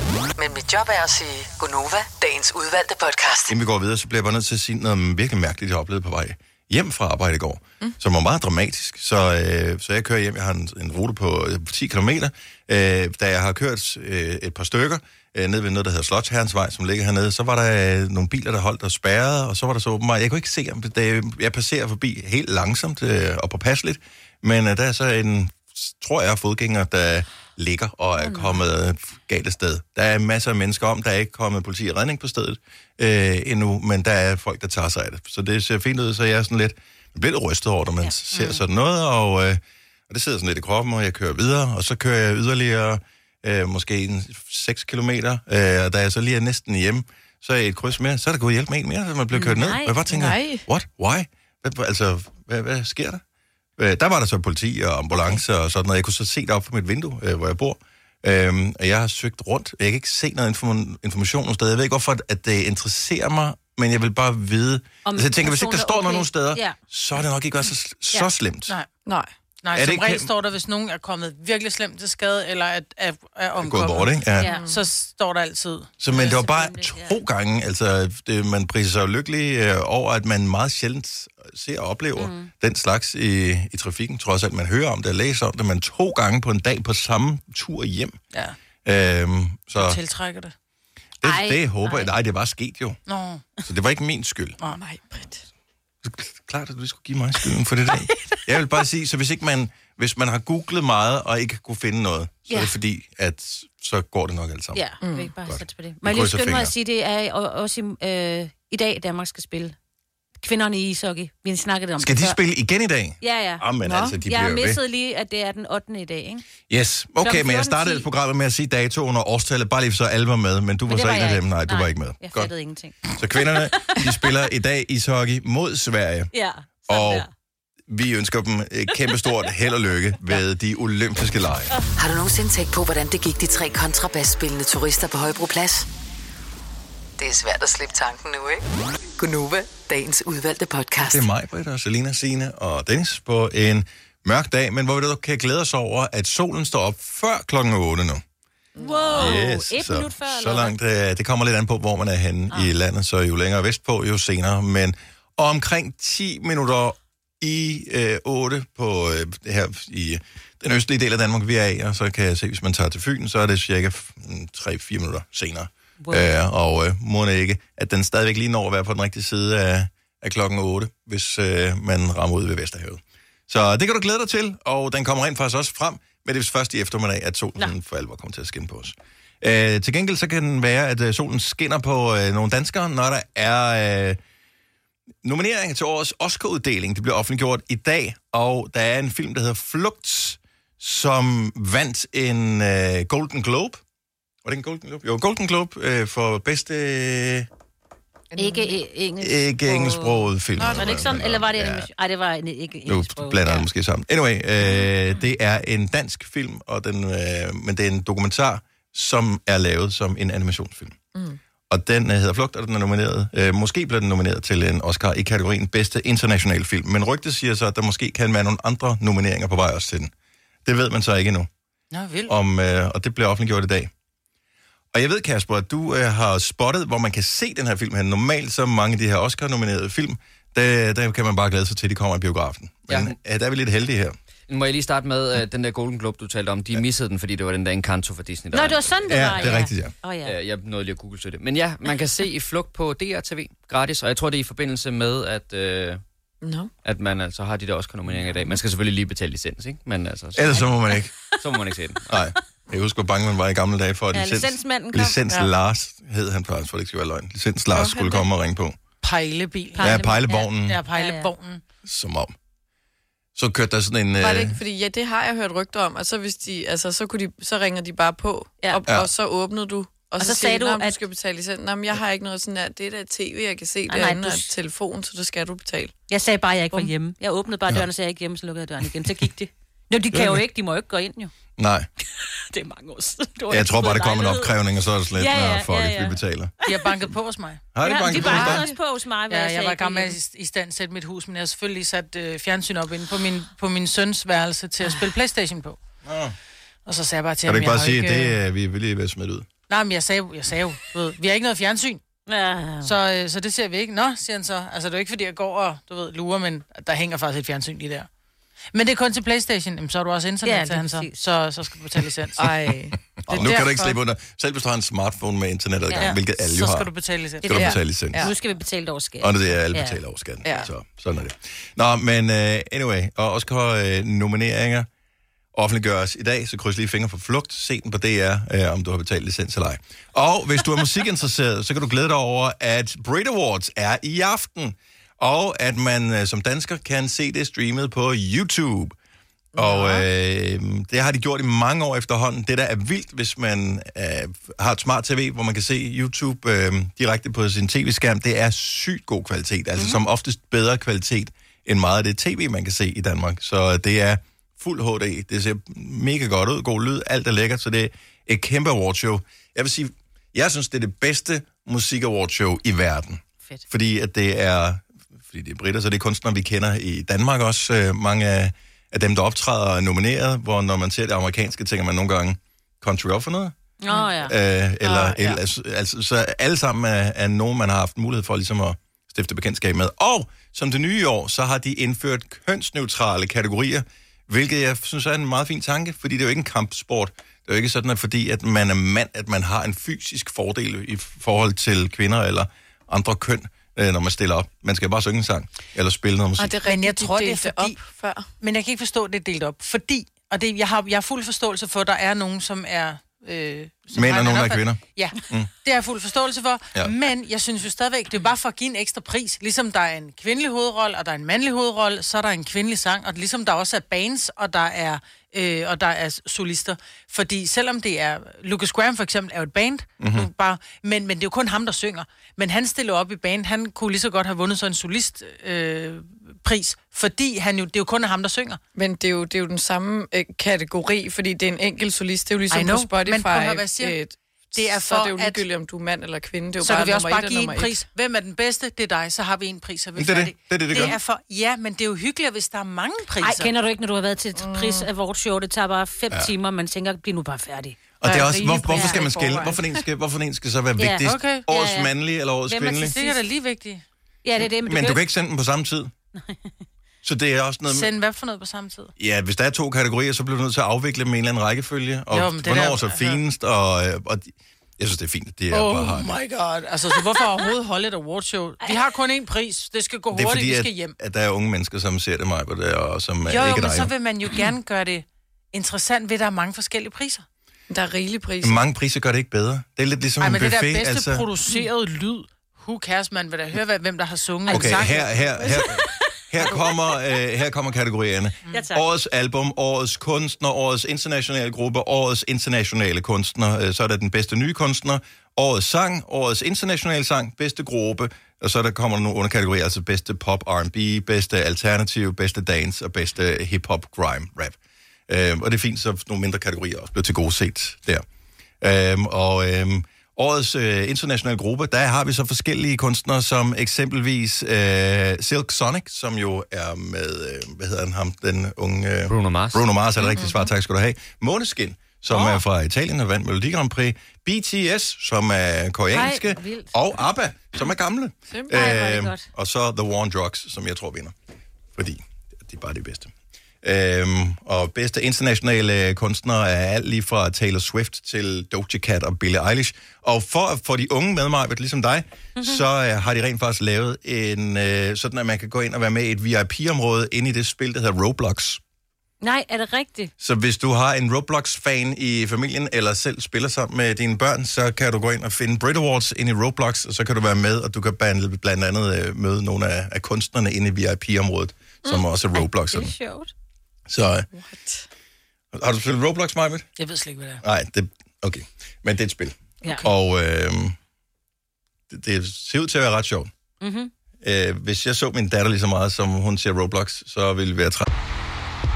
Men mit job er at sige Gonova, dagens udvalgte podcast. Inden vi går videre, så bliver jeg bare nødt til at sige noget virkelig mærkeligt, jeg oplevede på vej hjem fra arbejde i går, mm. som var meget dramatisk. Så, øh, så jeg kører hjem, jeg har en, en rute på øh, 10 km. Øh, da jeg har kørt øh, et par stykker øh, ned ved noget, der hedder Slotsherrensvej, som ligger hernede, så var der øh, nogle biler, der holdt og spærrede, og så var der så åbenbart, jeg kunne ikke se, om det- da jeg, jeg passerer forbi helt langsomt øh, og påpasseligt, men øh, der er så en, tror jeg, fodgænger, der ligger og er kommet øh, galt af sted. Der er masser af mennesker om, der er ikke kommet politi og redning på stedet øh, endnu, men der er folk, der tager sig af det. Så det ser fint ud, så jeg er sådan lidt, jeg bliver lidt rystet over, når man ja. ser sådan noget, og, øh, og det sidder sådan lidt i kroppen, og jeg kører videre, og så kører jeg yderligere øh, måske en 6 kilometer, øh, og da jeg så lige er næsten hjemme, så er jeg i et kryds mere, så er der gået hjælp med en mere, så man bliver kørt ned. Nej, Og jeg bare tænker, nej. what, why? Hvad, hvad- altså, hvad, hvad sker der? Øh, der var der så politi og ambulance og sådan noget. Jeg kunne så se det op fra mit vindue, øh, hvor jeg bor. Øhm, og jeg har søgt rundt. Jeg kan ikke se noget inform- information nogen steder. Jeg ved ikke, hvorfor at det interesserer mig, men jeg vil bare vide... Om Om altså, jeg tænker, hvis ikke der personen er står noget okay. nogen steder, Ja. så er det nok ikke også så, så Ja. slemt. Nej, Nej. nej Er det som ikke regel kendt? står der, hvis nogen er kommet virkelig slemt til skade, eller er, er, er Gået omkommet, bort, ikke? Ja. Mm. Ja. så står der altid. Så, men det var bare selvfølgelig, to gange, altså det, man priser sig jo lykkelig øh, over, at man meget sjældent ser og oplever mm. den slags i, i trafikken, trods alt man hører om det og læser om det, men to gange på en dag på samme tur hjem. Ja, Øhm, så det, tiltrækker det. Ej, det håber jeg, nej, det var sket jo, Nå, så det var ikke min skyld. Åh, oh, nej, Britt. Klart, at du lige skulle give mig skylden for det der. Jeg vil bare sige, så hvis ikke man, hvis man har googlet meget og ikke kunne finde noget, så er Ja. det fordi, at så går det nok alt sammen. Ja, mm. vi kan ikke bare sætte på det. Må Vi jeg lige krydser skynde mig fingre. at sige, det er i- og- også i, øh, i dag, Danmark skal spille kvinderne i ishockey. Vi snakkede om Skal det de før. spille igen i dag? Ja, ja. Jamen, altså, de jeg bliver ved. missede lige, at det er den 8. i dag, ikke? Yes. Okay, Klokken men jeg startede 14:10. ellers programmet med at sige datoen og årstallet, bare lige så alle var med, men du var det så var en af jeg dem. ikke. Nej, du Nej, var ikke med. Jeg Godt. fattede ingenting. Så kvinderne, de spiller i dag ishockey mod Sverige, Ja, sådan og der. vi ønsker dem et kæmpestort held og lykke ved de olympiske lege. Har du nogensinde tænkt på, hvordan det gik de tre kontrabasspillende turister på Højbroplads? Det er svært at slippe tanken nu, ikke? Gunova, dagens udvalgte podcast. Det er mig, Britt, og Selina, Sine og Dennis på en mørk dag, men hvor vi dog kan glæde os over, at solen står op før klokken 8 nu. Wow, et så, minut før, så eller hvad? langt. Øh, det kommer lidt an på, hvor man er henne ah. i landet, så jo længere vestpå, jo senere. Men omkring 10 minutter i øh, 8 på øh, det her i den østlige del af Danmark, vi er i, og så kan jeg se, hvis man tager til Fyn, så er det cirka mm, 3-4 minutter senere. Wow. Wow. Øh, og øh, må det ikke, at den stadigvæk lige når at være på den rigtige side af, af klokken 8, hvis øh, man rammer ud ved Vesterhavet. Så det kan du glæde dig til, og den kommer rent faktisk også frem, men det er først i eftermiddag, at solen Nå. for alvor kommer til at skinne på os. Øh, til gengæld så kan den være, at øh, solen skinner på øh, nogle danskere, når der er øh, nomineringer til årets Oscar-uddeling. Det bliver offentliggjort i dag, og der er en film, der hedder Flugt, som vandt en øh, Golden Globe. Var det en Golden Globe? Jo, Golden Globe øh, for bedste øh, Ikke e- engelsk. ikke engelsksproget film. Var det ikke sådan? Eller var det animation? Ej, det var en, ikke Nu engelsk. blander jeg det måske sammen. Anyway, øh, det er en dansk film, og den, øh, men det er en dokumentar, som er lavet som en animationsfilm. Mm. Og den øh, hedder Flugt, og den er nomineret. Øh, måske bliver den nomineret til en Oscar i kategorien bedste international film. Men rygtet siger så, at der måske kan være nogle andre nomineringer på vej også til den. Det ved man så ikke endnu, Nå, vildt. om, øh, og det bliver offentliggjort i dag. Og jeg ved, Kasper, at du øh, har spottet, hvor man kan se den her film her. Normalt så mange af de her Oscar-nominerede film, der, der kan man bare glæde sig til, at de kommer i biografen. Men ja. der er vi lidt heldige her. Må jeg lige starte med uh, den der Golden Globe, du talte om. De ja. missede den, fordi det var den der Encanto for Disney. der Nå, var- det var sådan, det Ja, var. det er rigtigt, ja. Åh, ja. Øh, Jeg nåede lige at google til det. Men ja, man kan se i flugt på DRTV gratis, og jeg tror, det er i forbindelse med, at, øh, Nå. at man altså har de der Oscar-nomineringer i dag. Man skal selvfølgelig lige betale licens, ikke? Men altså, så, Ellers så må man ikke. så må man ikke se den. Nej. Jeg husker, hvor bange man var i gamle dage for, at Ja, licens, licensmanden kom. licens Ja. Lars hed han faktisk, for det ikke skal være løgn. Licens Lars han skulle det? komme og ringe på. Pejlebil. Pejle- Ja, Ja. pejlevognen, Ja, ja. pejlevognen. som om. Så kørte der sådan en... Var øh, det ikke, fordi ja, det har jeg hørt rygter om, og så, hvis de, altså, så, kunne de, så ringer de bare på, Ja. ja. og, Ja. og, så åbnede du, og, og så, så sagde sagde du, du, at du at- skal betale licens. Nå, men jeg har ikke noget sådan der, det er da tv, jeg kan se Nej, nej, nej, derinde, du og s- telefon, så det skal du betale. Jeg sagde bare, at jeg ikke var hjemme. Jeg åbnede bare døren og sagde, at jeg ikke er hjemme, så lukkede jeg døren igen. Så gik det. Nå, de kan jo ikke. De må jo ikke gå ind, jo. Nej, Det er mange år siden. Det var jeg ikke tror bare, der fået kom en lejlighed. opkrævning, og så er det slet, Ja, ja, ja, ja, fuck ja, ja, ja. ja. vi betaler. De har banket på hos mig. Har det Ja, de banket på bankede dig? også på hos mig, hvad Ja, jeg var i sagde. gang med ikke at i stand sætte mit hus, men jeg har selvfølgelig sat øh, fjernsyn op inde på min, på min søns værelse til at Ah. spille Playstation på. Og så sagde jeg bare til Ah. Kan ham, du ikke jeg bare har sige, ikke, at øh, det er vi vil lige ved at smide ud? Nej, men jeg sagde, jo- jeg sagde jo, du ved, vi har ikke noget fjernsyn, hjemme. Ja. så, øh, så det ser vi ikke. Nå, siger han så. Altså, det er jo ikke, fordi jeg går og, du ved, lurer, men der hænger faktisk et fjernsyn lige der. Men det er kun til Playstation, Jamen, så er du også internet Ja, ja, lige til han så. præcis. så. Så skal du betale licens. Ej, Og nu kan du ikke slippe under. Selv hvis du har en smartphone med internetadgang, ja. hvilket alle jo så har, skal du betale licens. skal du Ja. betale licens. Ja. Nu skal vi betale et års skat. Og det er alle Ja. betaler over skatten. Ja. Ja. Så sådan er det. Nå, men uh, anyway, og Oscar uh, nomineringer offentliggøres i dag, så kryds lige fingre for flugt. Se den på DR, uh, om du har betalt licens eller ej. Og hvis du er musikinteresseret, så kan du glæde dig over, at Brit Awards er i aften. Og at man uh, som dansker kan se det streamet på YouTube. Og øh, det har de gjort i mange år efterhånden. Det der er vildt, hvis man øh, har et smart tv, hvor man kan se YouTube øh, direkte på sin tv-skærm, det er sygt god kvalitet. Altså mm. som oftest bedre kvalitet end meget af det tv, man kan se i Danmark. Så øh, det er fuld HD. Det ser mega godt ud, god lyd, alt er lækkert, så det er et kæmpe awardshow. Jeg vil sige, jeg synes, det er det bedste musik awardshow i verden. Fedt. Fordi at det er, fordi det er britter, så det er kunstnere, vi kender i Danmark også. Øh, mange af, af dem, der optræder, er nomineret, hvor når man ser det amerikanske, tænker man nogle gange, country off for noget? Nå, ja. Øh, eller, Ah, ah, ja. ja. altså, altså, så alle sammen er, er nogen, man har haft mulighed for ligesom at stifte bekendtskab med. Og som det nye år, så har de indført kønsneutrale kategorier, hvilket jeg synes er en meget fin tanke, fordi det er jo ikke en kampsport. Det er jo ikke sådan, at fordi at man er mand, at man har en fysisk fordel i forhold til kvinder eller andre køn, øh, når man stiller op. Man skal bare synge en sang, eller spille noget musik. Ej, det er rigtigt, Men jeg tror, de det er delte fordi- op før. Men jeg kan ikke forstå, at det er delt op. Fordi, og det, jeg, har, jeg har fuld forståelse for, at der er nogen, som er øh, som Mænd og har en nogen, der er opfatt- kvinder. Ja, mm. det har jeg fuld forståelse for. Ja. Ja. Men jeg synes jo stadigvæk, det er bare for at give en ekstra pris. Ligesom der er en kvindelig hovedrolle, og der er en mandlig hovedrolle, så er der en kvindelig sang. Og ligesom der også er bands, og der er, øh, og der er solister. Fordi selvom det er... Lucas Graham for eksempel er jo et band, mm-hmm. nu bare, men, men det er jo kun ham, der synger. Men han stiller op i band. Han kunne lige så godt have vundet så en solistpris, øh, pris, fordi han jo, det er jo kun ham, der synger. Men det er jo, det er jo den samme øh, kategori, fordi det er en enkelt solist. Det er jo I ligesom know, på Spotify. men prøv at høre, hvad jeg siger. øh, Det er så er for det jo at- ligegyldigt, om du er mand eller kvinde. Det er jo så bare kan vi også nummer bare et give og en nummer pris. Hvem er den bedste? Det er dig. Så har vi en pris, og vi Det er det. færdige. Det er det, det gør. er for, ja, men det er jo hyggeligt, hvis der er mange priser. Nej, kender du ikke, når du har været til et pris award show. Det tager bare fem ja. timer, man tænker, bliv nu bare færdig. Og det er Ja, også, rigelige hvor, hvorfor priser skal man i skille? forvejen. Hvorfor en skal, hvorfor en skal så være Ja, vigtigst? okay. Årets Ja, ja. mandlig eller årets Hvem er til kvindelig? sidst? Det altså, er da lige vigtigt. Ja, det er det, men du, Men du kan ikke... ikke sende dem på samme tid. Så det er også noget... med- Send hvad for noget på samme tid? Ja, hvis der er to kategorier, så bliver du nødt til at afvikle dem i en eller anden rækkefølge. Og jo, Jo, men det hvornår der- er så finest, og, øh, og de- jeg synes, det er fint. Det er oh. bare Oh my god. Altså, så hvorfor overhovedet holde et awardshow? Vi har kun én pris. Det skal gå det er hurtigt. fordi, vi skal at, hjem. at der er unge mennesker, som ser det mig, og, det, og som jo, Jo, jo, ikke men er så dig. vil man jo gerne gøre det interessant ved, at der er mange forskellige priser. et. Der er rigelig pris. Men Mange priser gør det ikke bedre. Det er lidt ligesom Ej, en men det buffet. der bedste altså, producerede lyd. Who cares, man vil da høre, hvad- hvem der har sunget en okay, sang. her, her, her, her, kommer, øh, her kommer kategorierne. Mm. Ja, tak. årets album, årets kunstner, årets internationale gruppe, årets internationale kunstner. Øh, Så er der den bedste nye kunstner, årets sang, årets internationale sang, bedste gruppe. Og så er der kommer der nogle underkategorier, altså bedste pop, R&B, bedste alternativ, bedste dance og bedste hip-hop, grime, rap. Øhm, og det er fint, så nogle mindre kategorier også bliver til gode set der. Øhm, og øhm, årets øh, internationale gruppe, der har vi så forskellige kunstnere, som eksempelvis øh, Silk Sonic, som jo er med, øh, hvad hedder han ham, den unge... Øh, Bruno Mars. Bruno Mars er Mhm. det rigtige svar, tak skal du have. Måneskin, som oh. er fra Italien og vandt Melodi Grand Prix. BTS, som er koreanske. Ej, hvor vildt. og ABBA, som er gamle. Øhm, Ej, hvor er det godt. og så The War on Drugs, som jeg tror vinder. Fordi de er bare de bedste. Øhm, og bedste internationale kunstnere er alt lige fra Taylor Swift til Doja Cat og Billie Eilish. Og for at få de unge med mig, ligesom dig, Mhm. så øh, har de rent faktisk lavet en, øh, sådan at man kan gå ind og være med i et VIP-område inde i det spil, der hedder Roblox. Nej, er det rigtigt? Så hvis du har en Roblox-fan i familien, eller selv spiller sammen med dine børn, så kan du gå ind og finde Brit Awards ind i Roblox, og så kan du være med, og du kan blandt blandt andet øh, møde nogle af, af kunstnerne inde i VIP-området, som også er Roblox. Det er Sådan. sjovt. Så øh, har du spillet Roblox, Majbet? Jeg ved slet ikke, hvad det er. Nej, det, okay. Men det er et spil. Ja. Og øh, det, det ser ud til at være ret sjovt. Mm-hmm. Øh, hvis jeg så min datter lige så meget, som hun ser Roblox, så ville vi være træt.